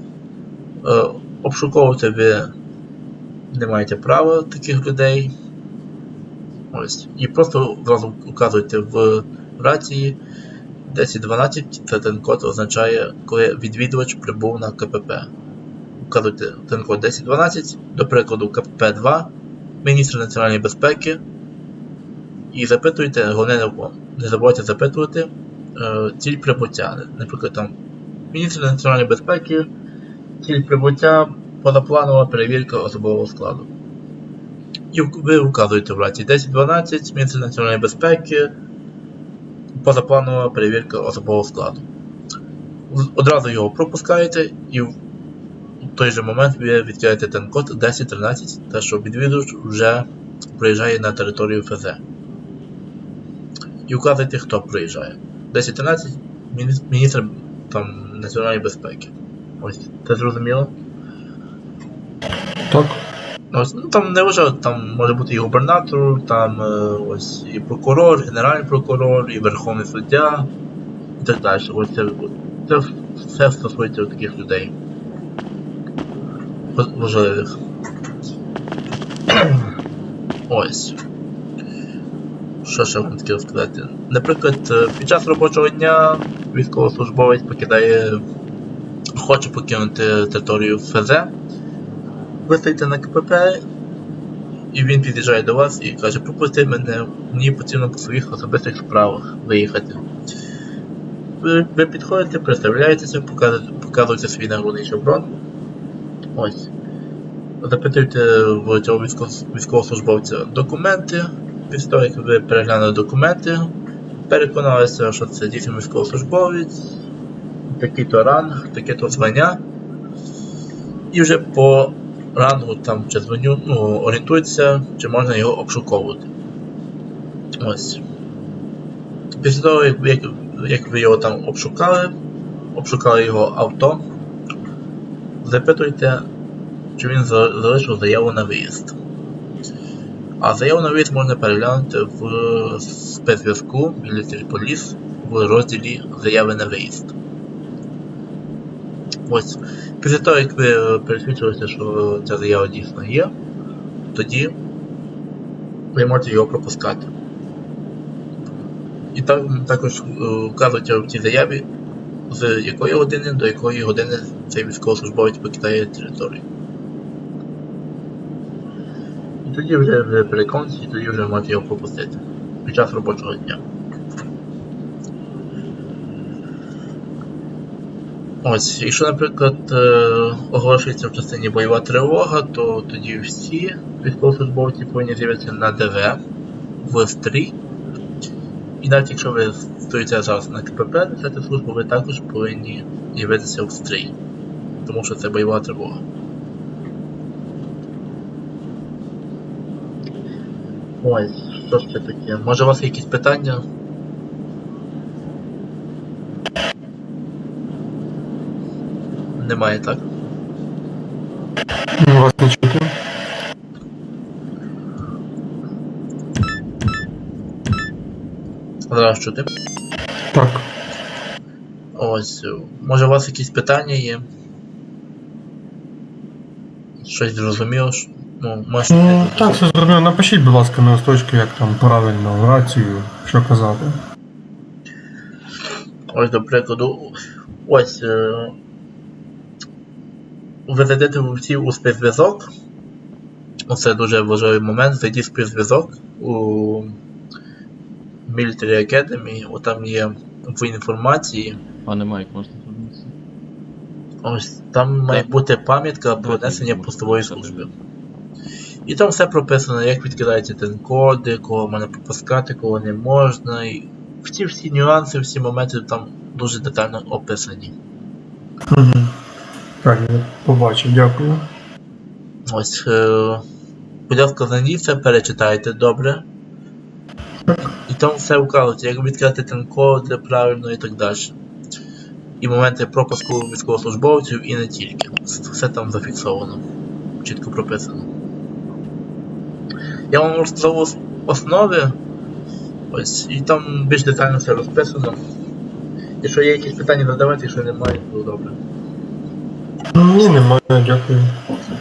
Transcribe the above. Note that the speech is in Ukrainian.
обшуковувати ви не маєте права таких людей. Ось. І просто одразу вказуєте в рації 1012, це ten код означає, коли відвідувач прибув на КПП. Вказуєте ten код 1012, до прикладу КПП-2, міністр національної безпеки. І запитуєте, головне не- не забувайте запитувати е, ціль прибуття. Наприклад, там міністр національної безпеки, ціль прибуття, позапланова перевірка особового складу. І ви вказуєте в раці 1012, міністр національної безпеки, позапланова перевірка особового складу. Одразу його пропускаєте і в той же момент ви відкриєте ten код 1013, те, що відвідувач вже приїжджає на територію ФЗ. І вказуєте, хто приїжджає. 1013 міністр, міністр там, національної безпеки. Ось, це зрозуміло? Так. Ось, ну, там не вважаю, там може бути і губернатор, там е, ось і прокурор, генеральний прокурор, і верховний суддя, і так далі. Ось це, це все стосується таких людей. важливих. Ось. Що ще вам таке розказати? Наприклад, е, під час робочого дня військовослужбовець покидає, хоче покинути територію ФЗ. Ви стоїте на КПП, і він під'їжджає до вас і каже, пропусти мене, мені потрібно по своїх особистих справах виїхати. Ви, ви підходите, представляєтеся, показуєте, свій нагрудний шеврон. Ось. Запитуєте в цього військовослужбовця документи. Після того, як ви переглянули документи, переконалися, що це дійсно військовослужбовець, такий-то ранг, таке-то звання. І вже по рангу там чи званню ну, орієнтується, чи можна його обшуковувати. Ось. Після того, як, як, ви його там обшукали, обшукали його авто, запитуйте, чи він залишив заяву на виїзд. А заяву на виїзд можна переглянути в спецзв'язку Military Police в розділі Заяви на виїзд. Ось. Після того, як ви пересвідчилися, що ця заява дійсно є, тоді ви можете його пропускати. І так, також е, вказується в цій заяві, з якої години до якої години цей військовослужбовець покидає територію. І тоді вже ви переконані, і тоді вже можете його пропустити під час робочого дня. Ось, якщо, наприклад, е, оголошується в частині бойова тривога, то тоді всі військовослужбовці повинні з'явитися на ДВ в стрій. І навіть якщо ви стоїте зараз на КПП, несете службу, ви також повинні з'явитися в стрій. Тому що це бойова тривога. Ось, що ж це таке? Може у вас якісь питання? Немає, так? Вас не чути. Зараз чути. Так. Ось. е, Може у вас якісь питання є? Щось зрозуміло? Ну, може, Ну, так, все зрозуміло. Напишіть, будь ласка, на листочку, як там правильно рацію, що казати. Ось, до прикладу, ось. Ви зайдете всі у спецзв'язок. Оце дуже важливий момент. Зайдіть в спецзв'язок у Military Academy, О, там є в інформації. Пане Майк, можна звернутися? Ось там має бути пам'ятка про Давайте несення постової служби. І там все прописано, як відкидаються тен-коди, кого можна пропускати, кого не можна. І всі всі нюанси, всі моменти там дуже детально описані. Угу. Так, я побачив, дякую. Ось, е, будь ласка, знайдіть це, перечитайте добре. І там все вказується, як відкрити тен-коди правильно і так далі. І моменти пропуску військовослужбовців і не тільки. Все там зафіксовано. Чітко прописано. Я вам розказав основи. Ось, і там більш детально все розписано. Якщо є якісь питання, задавайте, якщо немає, то добре. Ні, немає, дякую.